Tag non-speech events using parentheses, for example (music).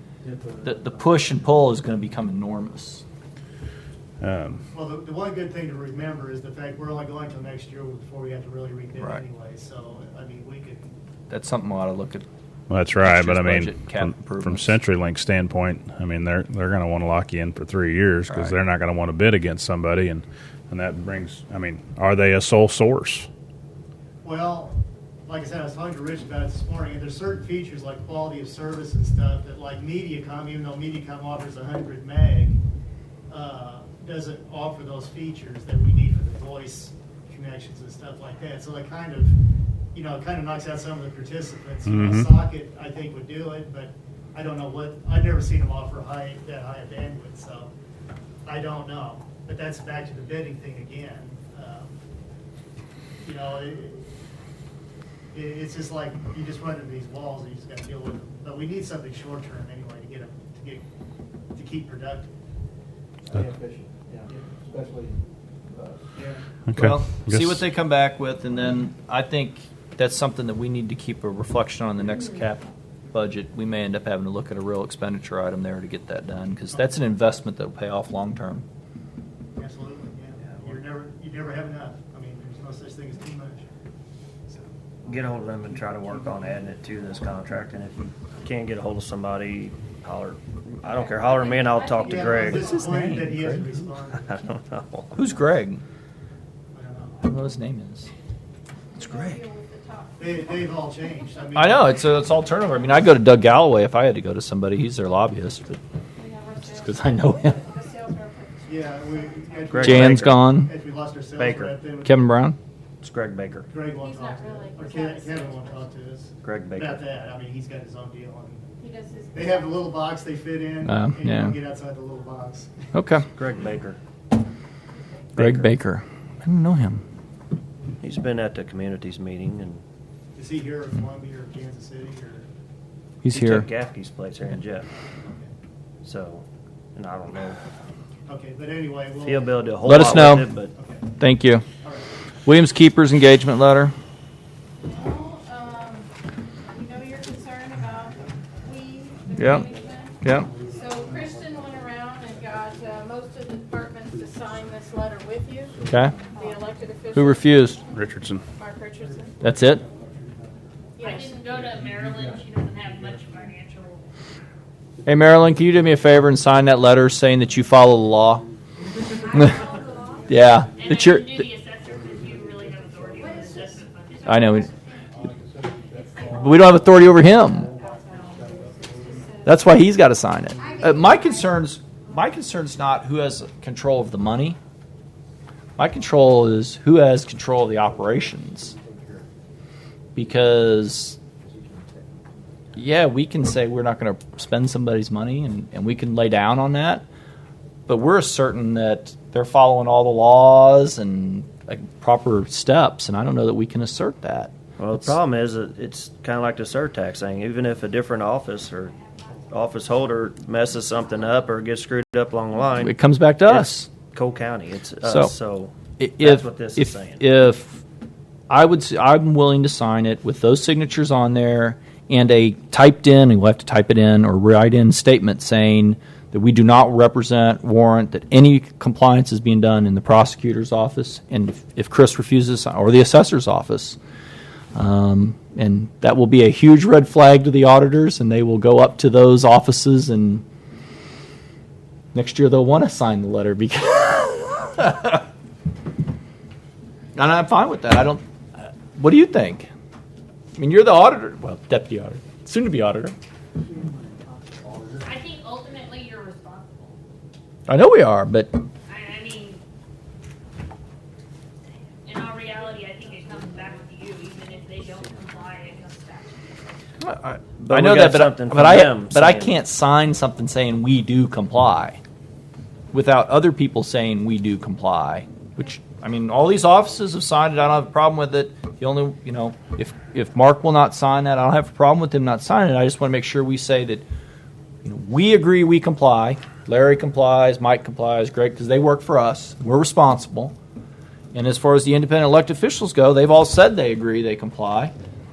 The, the push and pull is going to become enormous. Um, Well, the, the one good thing to remember is the fact we're only going till next year before we have to really rebid Right. anyway, so, I mean, we could, That's something we ought to look at. well, that's right, Next but I year's mean, budget, cap from, from improvements. CenturyLink standpoint, I mean they're they're going to want to lock you in for three years because Right. they're not going to want to bid against somebody, and and that brings, I mean, are they a sole source? well, like I said, I was talking to Rich about it this morning, and there's certain features like quality of service and stuff that like MediaCom, even though MediaCom offers hundred meg, uh, doesn't offer those features that we need for the voice connections and stuff like that. So that kind of, you know, it kind of knocks out some of the participants. You know, Mhm. Socket, I think, would do it, but I don't know what, I've never seen them offer high, that high a bandwidth, so I don't know. But that's back to the bidding thing again. Um, You know, it, it, it's just like, you just run into these walls and you just gotta deal with them. But we need something short-term anyway to get them, to get, to keep productive. Stay efficient, yeah, especially, uh, Okay, Well, I see guess- what they come back with, and then I think that's something that we need to keep a reflection on the next cap budget. We may end up having to look at a real expenditure item there to get that done because that's an investment that'll pay off long term. Absolutely, yeah. You're never, you never have enough. I mean, there's no such thing as too much. get ahold of them and try to work on adding it to this contract, and if you can't get a hold of somebody, holler, I don't care, holler at me and I'll talk to Yeah, Greg. (laughs) What's his name? That he hasn't responded. I don't know. Who's Greg? I don't I know. don't know what his name is. It's Greg. They, they've all changed. I mean. I know it's it's all turnover. I mean, I go to Doug Galloway if I had to go to somebody. He's their lobbyist, but just because I know him. Yeah, we. after- Greg Jan's Baker. gone. After we lost our sales Baker. rep, then Kevin Brown. It's Greg Baker. Greg won't He's talk not to us. really- Or he's Ke- not a Kevin sales won't talk to us. Greg Baker. About that. I mean, he's got his own deal. and He does his. They have a little box they fit in. Uh, Oh, And you yeah. don't get outside the little box. Okay. Greg Baker. Greg Baker. I don't know him. He's been at the communities meeting and. Is he here in Columbia or Kansas City or? He's he here. took Gaffney's place here in Jeff, so, and I don't know Okay, but anyway, we'll. if he'll be able to do a whole Let us lot with know. it, Okay, Thank you. all right. Williams Keeper's engagement letter. Well, um, we know you're concerned about we, the Yeah. management. Yeah. So Kristen went around and got uh, most of the departments to sign this letter with you, Okay. the elected officials. Who refused? Richardson. Mark Richardson. That's it. I Yes. didn't go to Maryland. She doesn't have much financial. Hey Marilyn, can you do me a favor and sign that letter saying that you follow the law? (laughs) yeah. And I That you're. didn't do the assessor because you really have authority over the assessment fund. I know. We, but we don't have authority over him. That's why he's got to sign it. Uh, my concerns, my concerns, not who has control of the money. My control is who has control of the operations. Because, yeah, we can say we're not going to spend somebody's money, and, and we can lay down on that but we're certain that they're following all the laws and like, proper steps, and I don't know that we can assert that. Well, the It's- problem is, that it's kind of like the surtax thing. Even if a different office or office holder messes something up or gets screwed up along the line, It comes back to us. it's Cole County. It's us. So- So, I- that's what this if, is saying. If I would, s- I'm willing to sign it with those signatures on there and a typed in, and you'll have to type it in or write in statement saying that we do not represent, warrant that any compliance is being done in the prosecutor's office, and if, if Chris refuses, or the assessor's office. Um, and that will be a huge red flag to the auditors, and they will go up to those offices, and next year they'll want to sign the letter because. (laughs) And I'm fine with that. I don't. uh, What do you think? I mean, you're the auditor. Well, deputy auditor, soon to be auditor. I think ultimately you're responsible. I know we are, but I, I mean, in all reality, I think it comes back to you, even if they don't comply, it comes back to I, But I we know that. got But, I, something but from I them but I saying- can't sign something saying we do comply without other people saying we do comply. Which I mean, all these offices have signed it. I don't have a problem with it. The only you know, if if Mark will not sign that, I don't have a problem with him not signing it. I just want to make sure we say that you know, we agree we comply. Larry complies, Mike complies, Greg, because they work for us. We're responsible. And as far as the independent elected officials go, they've all said they agree they comply.